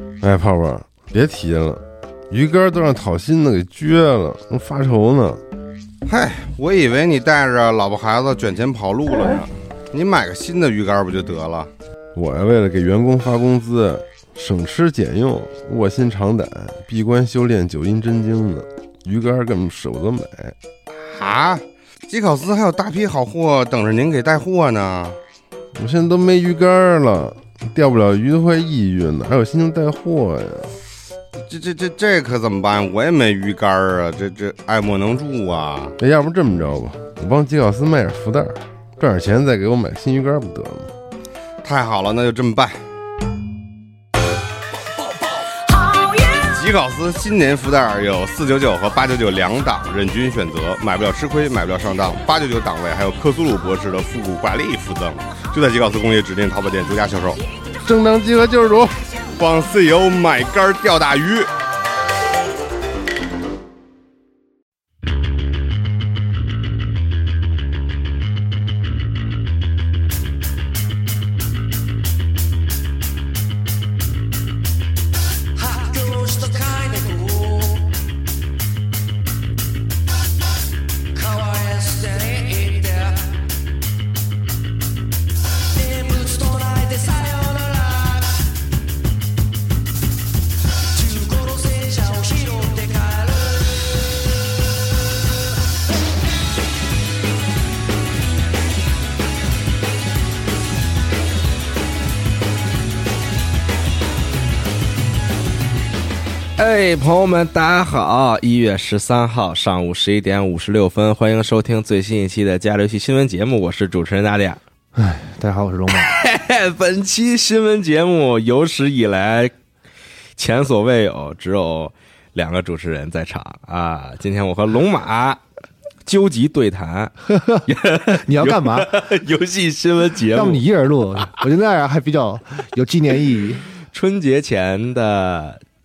哎，泡泡，别提了，鱼竿都让讨薪的给撅了，正发愁呢。嗨，我以为你带着老婆孩子卷钱跑路了呢。你买个新的鱼竿不就得了？我呀，为了给员工发工资，省吃俭用，卧薪尝胆，闭关修炼九阴真经呢。鱼竿根本舍不得买。啊，吉考斯还有大批好货等着您给带货呢。我现在都没鱼竿了，钓不了鱼都快抑郁了，哪有心情带货呀？这这这这可怎么办？我也没鱼竿啊，这这爱莫能助啊。哎，要不这么着吧，我帮吉考斯卖点福袋，赚点钱再给我买新鱼竿不得了吗？太好了，那就这么办。好运吉考斯新年福袋有四九九和八九九两档，任君选择，买不了吃亏，买不了上当。八九九档位还有克苏鲁博士的复古挂历附赠，就在吉考斯工业指定淘宝店独家销售。正当集合救世主。帮 CEO 买竿钓大鱼。 goes the kind of fool. Color is steady in there. They move stone, I desire on a lot. To go to say, shall she don't take I love. 哎，朋友们，大家好！一月十三号上午十一点五十六分，欢迎收听最新一期的《加流系新闻节目》，我是主持人大亮。大家好，我是龙马。哎，本期新闻节目有史以来前所未有，只有两个主持人在场啊！今天我和龙马究极对谈 你要干嘛？ 游戏新闻节 目，要不你一人录？我觉得那样还比较有纪念意 义。春节前的